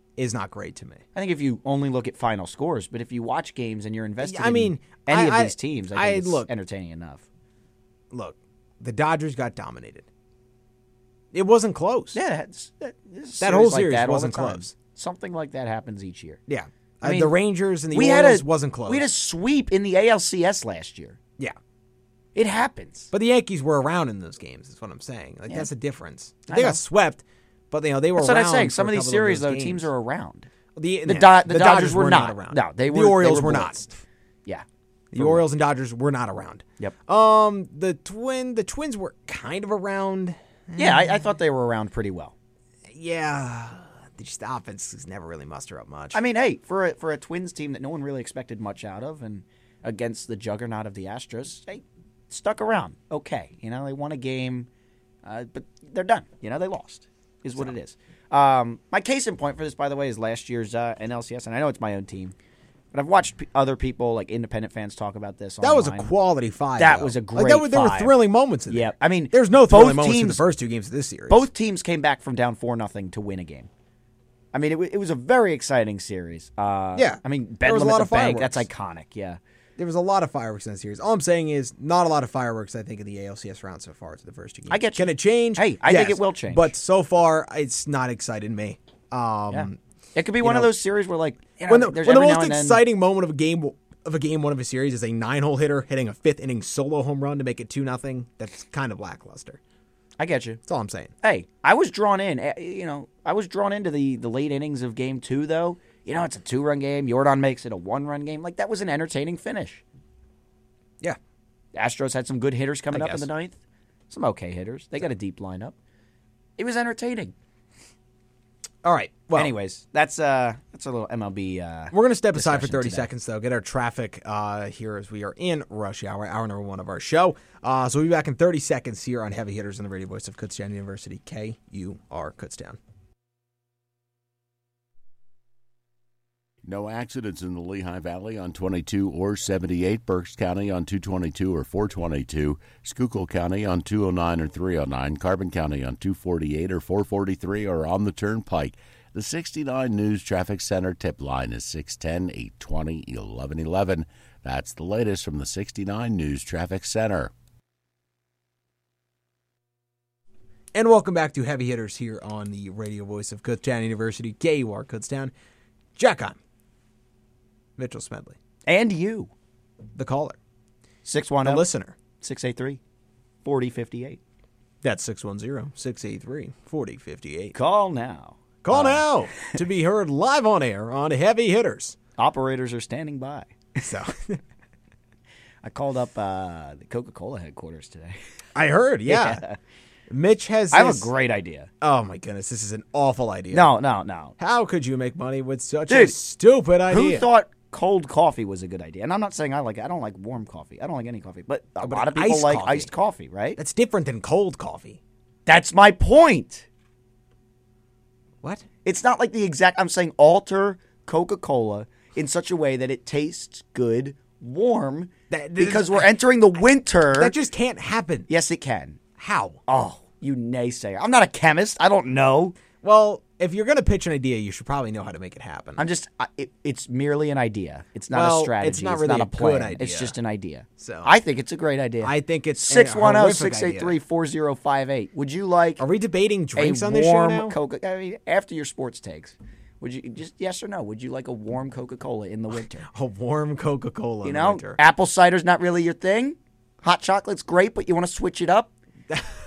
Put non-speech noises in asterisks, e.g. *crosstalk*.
is not great to me. I think if you only look at final scores, but if you watch games and you're invested I mean, in any I- I- of these teams, I think I- it's look. entertaining enough. Look, the Dodgers got dominated. It wasn't close. Yeah, that's, that, this That whole like series that all the wasn't time. close. Something like that happens each year. yeah. I Uh, mean, the Rangers and the we Orioles had a, wasn't close. We had a sweep in the ALCS last year. yeah, It happens. but the Yankees were around in those games. Is what I'm saying. Like that's the difference. They know. got swept, but you know they were. That's what I'm around saying. for Some a of these couple series, those though, teams games. are around. The, The, yeah, Do- the, Dodgers, were not, around. No, they were. The Orioles they were, were, not. blitzed. Yeah. The Orioles and Dodgers were not around. Yep. Um, the twin, the Twins were kind of around. Yeah, I, I thought they were around pretty well. Yeah, they just the offense is never really muster up much. I mean, hey, for a, for a Twins team that no one really expected much out of, and against the juggernaut of the Astros, they stuck around. Okay, you know they won a game, uh, but they're done. You know they lost, is what it is. Um, my case in point for this, by the way, is last year's uh, NLCS, and I know it's my own team, but I've watched p- other people like independent fans talk about this. that was a online. quality five. That though. was a Like, that great was- there were five. thrilling moments in Yeah, there. I mean, there's no both thrilling moments in the teams- first two games of this series. both teams came back from down four nothing to win a game. I mean, it, wa- it was a very exciting series. Uh, Yeah. I mean, There was a Bedlam at lot the of bank. That's fireworks. iconic. Yeah, there was a lot of fireworks in the series. All I'm saying is not a lot of fireworks. I think in the ALCS round so far to the first two games. I get you. Can it change? Hey, I think Yes. it will change. But so far, it's not excited me. Um, yeah. it could be one of know, those series where like you know, when the, there's when the every now most and then- exciting moment of a game of a game one of a series is a nine hole hitter hitting a fifth inning solo home run to make it two nothing. That's kind of lackluster. I get you. That's all I'm saying. Hey, I was drawn in. eh, You know, I was drawn into the the late innings of game two though. You know, it's a two run game. Jordan makes it a one run game. Like that was an entertaining finish. Yeah, The Astros had some good hitters coming I up in guess. the ninth. Some okay hitters. They got a deep lineup. It was entertaining. All right. Well, Anyways, that's uh that's a little MLB. Uh, we're gonna step aside for discussion thirty today. seconds though. Get our traffic uh, here as we are in rush hour, hour number one of our show. Uh, so we'll be back in thirty seconds here on Heavy Hitters on the Radio Voice of Kutztown University. K U R Kutztown. No accidents in the Lehigh Valley on 22 or 78, Berks County on 222 or 422, Schuylkill County on 209 or 309, Carbon County on 248 or 443 or on the Turnpike. The 69 News Traffic Center tip line is 610 820 1111. That's the latest from the 69 News Traffic Center. And welcome back to Heavy Hitters here on the radio voice of Kutztown University, KUR Kutztown. Jack on. Mitchell Smedley, and you oh, the caller, the 610 listener. 683 4058. That's 610 683 4058. Call now. Call now to be heard live on air on Heavy Hitters. Operators are standing by. *laughs* So I called up uh, the Coca Cola headquarters today. *laughs* I heard, yeah. Mitch has. I have a this- great idea. Oh my goodness, this is an awful idea. No, no, no. How could you make money with such a Dude, stupid idea? Who thought cold coffee was a good idea? And I'm not saying I like it. I don't like warm coffee. I don't like any coffee. But a Oh, but lot of people iced like coffee. iced coffee, right? That's different than cold coffee. That's my point. What? It's not like the exact. I'm saying alter Coca Cola in such a way that it tastes good warm That- because we're entering the winter. That just can't happen. yes, it can. How? Oh, you naysayer. I'm not a chemist. I don't know. Well, if you're going to pitch an idea, you should probably know how to make it happen. I'm just, I, it, it's merely an idea. It's not Well, a strategy. it's not really a, a good plan. idea. It's just an idea. So- I think it's a great idea. oh, I think it's a 610 horrific 683 idea. 4058. Would you like Are we debating a drinks on this show warm now? Coca I mean, after your sports takes? Would you just yes or no? Would you like a warm Coca Cola in the winter? a warm Coca-Cola *sighs* You in know, winter. apple cider's not really your thing. Hot chocolate's great, but you want to switch *laughs* it up.